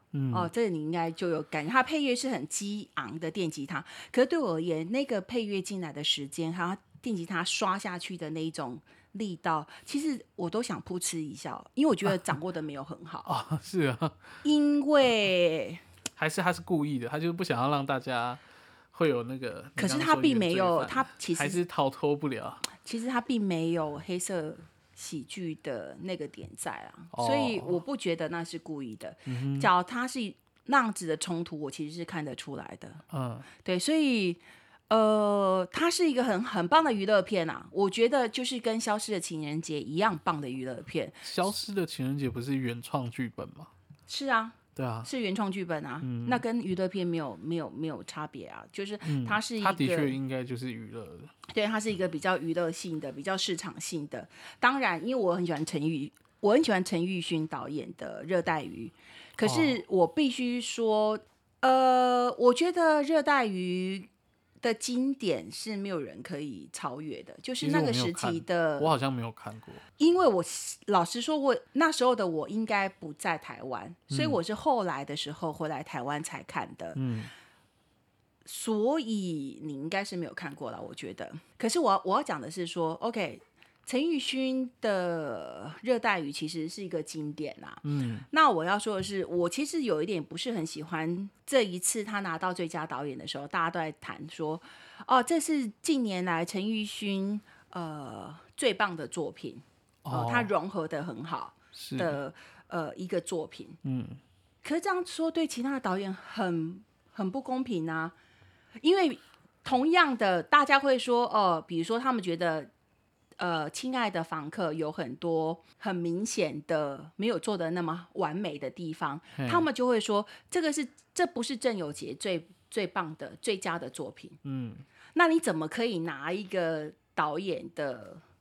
嗯哦，这个你应该就有感觉，它配乐是很激昂的电吉他。可是对我而言，那个配乐进来的时间，还有它电吉他刷下去的那一种力道，其实我都想噗嗤一笑，因为我觉得掌握的没有很好。啊， 是啊，因为还是他是故意的，他就是不想要让大家会有那个。你可是刚刚他说并原没罪有，犯他其实还是逃脱不了。其实它并没有黑色喜剧的那个点在啊，哦嗯所以我不觉得那是故意的。假如它是那样子的冲突，我其实是看得出来的。嗯，对，所以呃，它是一个很很棒的娱乐片啊，我觉得就是跟《消失的情人节》一样棒的娱乐片。消失的情人节不是原创剧本吗？是啊，对啊，是原创剧本啊，嗯那跟娱乐片没有没有没有差别啊，就是它是一个、呃他的确应该就是娱乐的。对，它是一个比较娱乐性的、比较市场性的。当然，因为我很喜欢陈玉，我很喜欢陈玉勋导演的《热带鱼》，可哦是我必须说，呃，我觉得《热带鱼》的经典是没有人可以超越的，就其是实那我个没有时看期的我好像没有看过。因为我老实说我，那时候的我应该不在台湾，所以我是后来的时候回来台湾才看的。嗯，所以你应该是没有看过了，我觉得。可是我要我要讲的是说，OK，陈奕迅的《热带雨》其实是一个经典啦、嗯，那我要说的是，我其实有一点不是很喜欢这一次他拿到最佳导演的时候，大家都在谈说，哦，这是近年来陈奕迅呃最棒的作品，哦、他融合的很好是的呃一个作品。嗯，可是这样说对其他的导演很很不公平啊，因为同样的，大家会说，哦、比如说他们觉得。呃，亲爱的房客有很多很明显的没有做的那么完美的地方，嗯他们就会说这个是这不是郑有杰最最棒的最佳的作品。嗯，那你怎么可以拿一个导演的